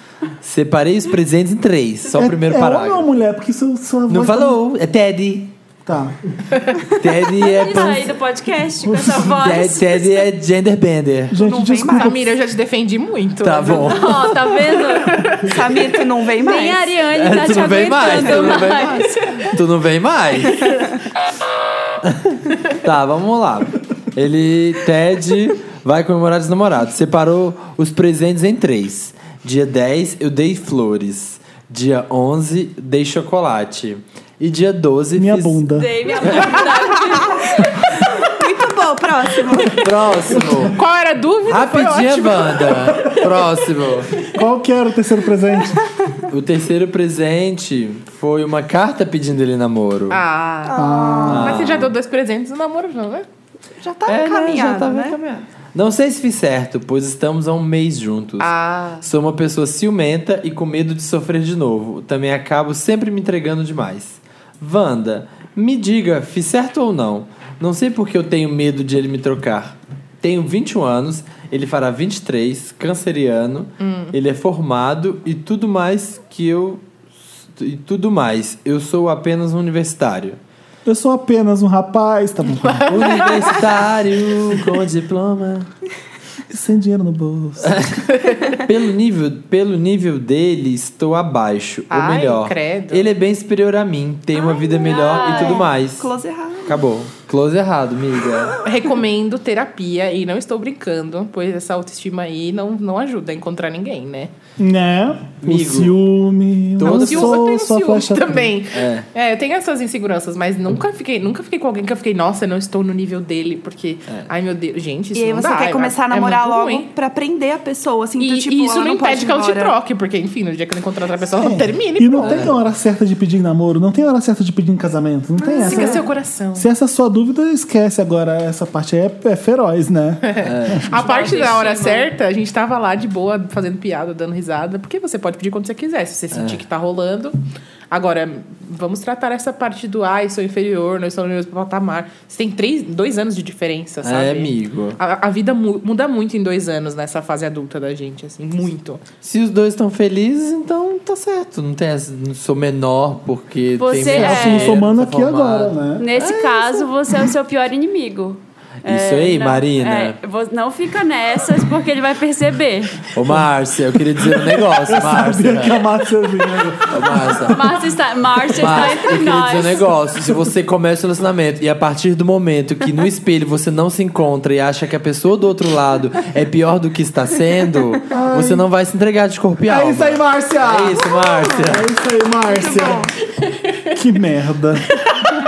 separei os presentes em três. Só o primeiro é, é homem ou parágrafo. mulher? Porque sua, sua Não voz falou, é Teddy. Tá. Teddy é Isso aí do podcast com essa Ted, voz. Ted é genderbender. Gente, Não vem desculpa. Samir, eu já te defendi muito. né? Tá bom. Ó, tá vendo? Samir, tu não vem Nem a mais. Ariane tá tu te não vem é, mais, tu aguentando não vem mais. mais. Tu não vem mais. tá, vamos lá. Ele, Ted, vai comemorar os namorados. Separou os presentes em três. Dia 10, eu dei flores. Dia 11, dei chocolate. E dia 12, Minha fiz... bunda. Dei É. minha Muito bom, próximo. Próximo. Qual era a dúvida? Foi Rapidinha, ótimo. banda. Próximo. Qual que era o terceiro presente? O terceiro presente foi uma carta pedindo ele namoro. Ah. Mas você já deu dois presentes no namoro, já, né? Já tava tá É, né? Já encaminhado, tava né? Não sei se fiz certo, pois estamos há um mês juntos. Ah. Sou uma pessoa ciumenta e com medo de sofrer de novo. Também acabo sempre me entregando demais. Wanda, me diga, fiz certo ou não? Não sei porque eu tenho medo de ele me trocar. Tenho 21 anos, ele fará 23, canceriano, ele é formado e tudo mais que eu. E tudo mais. Eu sou apenas um universitário. Eu sou apenas um rapaz, tá bom? Universitário com diploma. Sem dinheiro no bolso. Pelo nível, pelo nível dele, estou abaixo. ou Ai, melhor, credo. ele é bem superior a mim, tem uma vida melhor e tudo mais. Close errado. Acabou. Close errado, amiga. Recomendo terapia e não estou brincando, pois essa autoestima aí não, não ajuda a encontrar ninguém, né? Né? O Amigo. ciúme. Todo não Eu O ciúme, eu sou tenho sua ciúme flecha Uhum. também. É. É, eu tenho essas inseguranças, mas nunca fiquei, nunca fiquei com alguém que eu fiquei, nossa, eu não estou no nível dele, porque, É. ai meu Deus, gente, isso E aí não você dá, quer é- começar é a namorar muito logo ruim. pra prender a pessoa, assim, E, do tipo, e isso ela não impede pode que ela te embora. troque, porque, enfim, no dia que ela encontrar outra pessoa, ela É. termine. E não pô. tem hora certa de pedir em namoro, não tem hora certa de pedir em casamento, não tem Siga essa. Ah, seu coração. Se essa é a sua dúvida, esquece agora. Essa parte aí é, é feroz, né? É. A parte da hora autoestima. certa, a gente tava lá de boa, fazendo piada, dando risada, porque você pode pedir quando você quiser, se você É. sentir que tá rolando. Agora, vamos tratar essa parte do ai, sou inferior, não estou no mesmo patamar. Você tem três, dois anos de diferença, sabe? É, amigo. A, a vida mu- muda muito em dois anos nessa fase adulta da gente, assim, muito. Se os dois estão felizes, então tá certo. Não tem essa, não sou menor porque Você tem tá é- mais Assunto dinheiro, somando não aqui sou formado. agora, né? Nesse caso, você é o seu pior inimigo. Isso aí, não, Marina. é, vo- não fica nessas, porque ele vai perceber. Ô, Márcia, eu queria dizer um negócio, Márcia. Sabia que a Márcia vinha. Ô, Márcia. Márcia está, Márcia está Mas eu entre queria dizer um nós. negócio. Se você começa o relacionamento e a partir do momento que no espelho você não se encontra e acha que a pessoa do outro lado é pior do que está sendo, você não vai se entregar de corpo e alma. É isso aí, Márcia! É isso, Márcia. É isso aí, Márcia. Que merda.